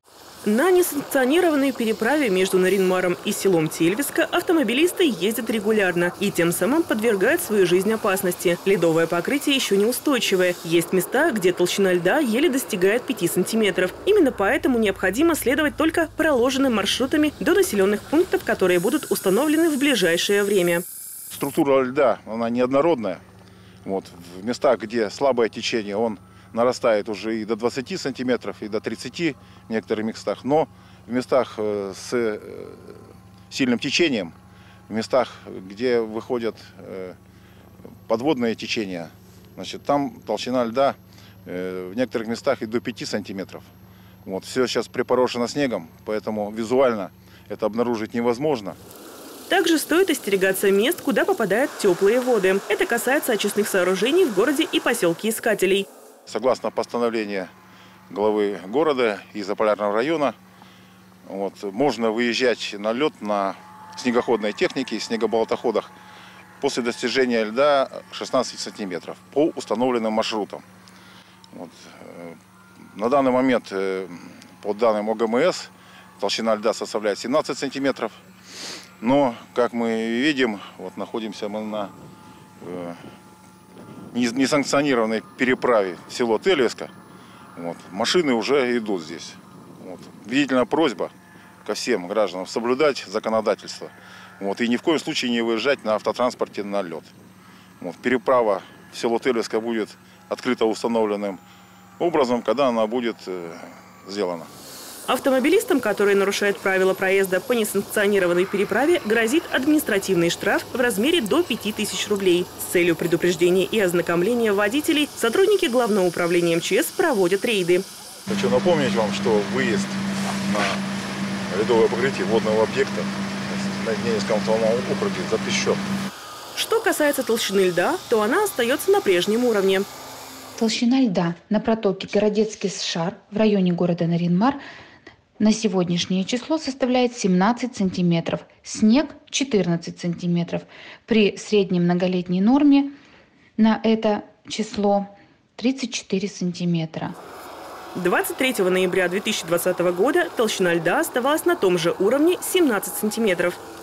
На несанкционированной переправе между Наринмаром и селом Тельвиска автомобилисты ездят регулярно и тем самым подвергают свою жизнь опасности. Ледовое покрытие еще неустойчивое. Есть места, где толщина льда еле достигает 5 сантиметров. Именно поэтому необходимо следовать только проложенным маршрутами до населенных пунктов, которые будут установлены в ближайшее время. Структура льда, она неоднородная. Вот, в местах, где слабое течение, он нарастает уже и до 20 сантиметров, и до 30 в некоторых местах. Но в местах э, с э, сильным течением, в местах, где выходят э, подводные течения, значит, там толщина льда в некоторых местах и до 5 сантиметров. Вот, все сейчас припорошено снегом, поэтому визуально это обнаружить невозможно. Также стоит остерегаться мест, куда попадают теплые воды. Это касается очистных сооружений в городе и поселке Искателей. Согласно постановлению главы города и Заполярного района, вот, можно выезжать на лед на снегоходной технике, снегоболотоходах после достижения льда 16 сантиметров по установленным маршрутам. Вот. Э, на данный момент, э, по данным ОГМС, толщина льда составляет 17 сантиметров. Но, как мы видим, вот находимся мы на э, несанкционированной переправе село Тельвиска, вот, машины уже идут здесь. Вот. Видительная просьба ко всем гражданам соблюдать законодательство. Вот, и ни в коем случае не выезжать на автотранспорте на лед. Вот, переправа в село Тельвиска будет открыто установленным образом, когда она будет э, сделана. Автомобилистам, которые нарушают правила проезда по несанкционированной переправе, грозит административный штраф в размере до 5000 рублей. С целью предупреждения и ознакомления водителей сотрудники Главного управления МЧС проводят рейды. Хочу напомнить вам, что выезд на ледовое покрытие водного объекта на Ненецком автономном округе запрещен. Что касается толщины льда, то она остается на прежнем уровне. Толщина льда на протоке Городецкий Шар в районе города Наринмар на сегодняшнее число составляет 17 сантиметров, снег 14 сантиметров. При средней многолетней норме на это число 34 сантиметра. 23 ноября 2020 года толщина льда оставалась на том же уровне 17 сантиметров.